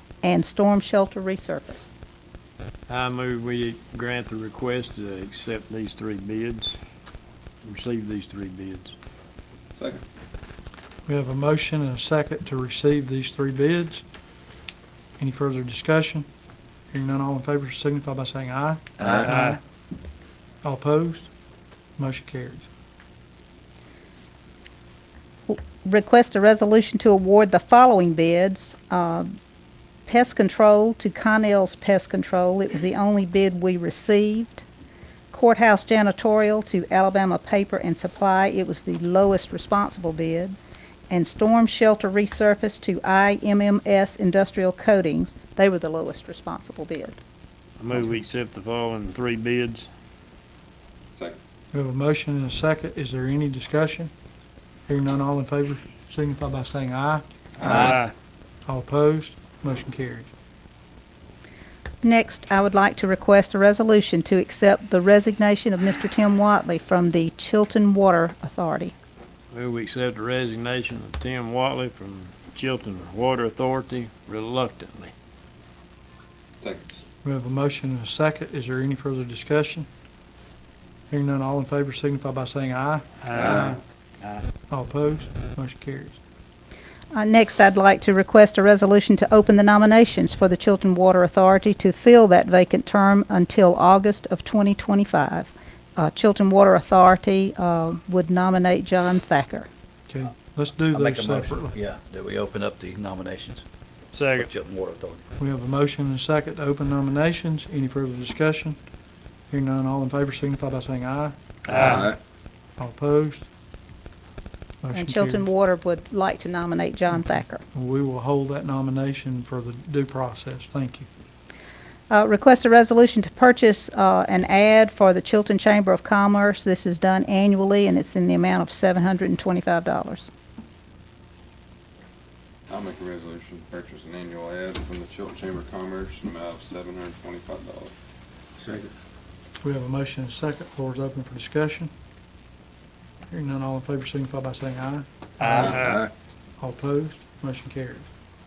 and storm shelter resurface. I move we grant the request to accept these three bids, receive these three bids. Second. We have a motion and a second to receive these three bids. Any further discussion? Hearing none, all in favor signify by saying aye. Aye. All opposed? Motion carries. request a resolution to award the following bids. um, Pest Control to Connell's Pest Control, it was the only bid we received. Courthouse Janitorial to Alabama Paper and Supply, it was the lowest responsible bid. And Storm Shelter Resurface to IMMS Industrial Coatings, they were the lowest responsible bid. I move we accept the following three bids. Second. We have a motion and a second. Is there any discussion? Hearing none, all in favor signify by saying aye. Aye. All opposed? Motion carries. Next, I would like to request a resolution to accept the resignation of Mr. Tim Watley from the Chilton Water Authority. Move we accept the resignation of Tim Watley from Chilton Water Authority reluctantly. Second. We have a motion and a second. Is there any further discussion? Hearing none, all in favor signify by saying aye. Aye. All opposed? Motion carries. Uh, Next, I'd like to request a resolution to open the nominations for the Chilton Water Authority to fill that vacant term until August of 2025. Uh, Chilton Water Authority uh, would nominate John Thacker. Okay, let's do I'll make those a motion. separately. Yeah, that we open up the nominations for Second. Chilton Water Authority. We have a motion and a second to open nominations. Any further discussion? Hearing none, all in favor signify by saying aye. Aye. All opposed? Motion And Chilton carries. Water would like to nominate John Thacker. We will hold that nomination for the due process. Thank you. Uh, Request a resolution to purchase uh, an ad for the Chilton Chamber of Commerce. This is done annually, and it's in the amount of $725. I'll make a resolution to purchase an annual ad from the Chilton Chamber of Commerce in the amount of seven hundred and twenty-five dollars. Second. We have a motion and a second. Floor is open for discussion. Hearing none, all in favor signify by saying aye. Aye. All opposed? Motion carries.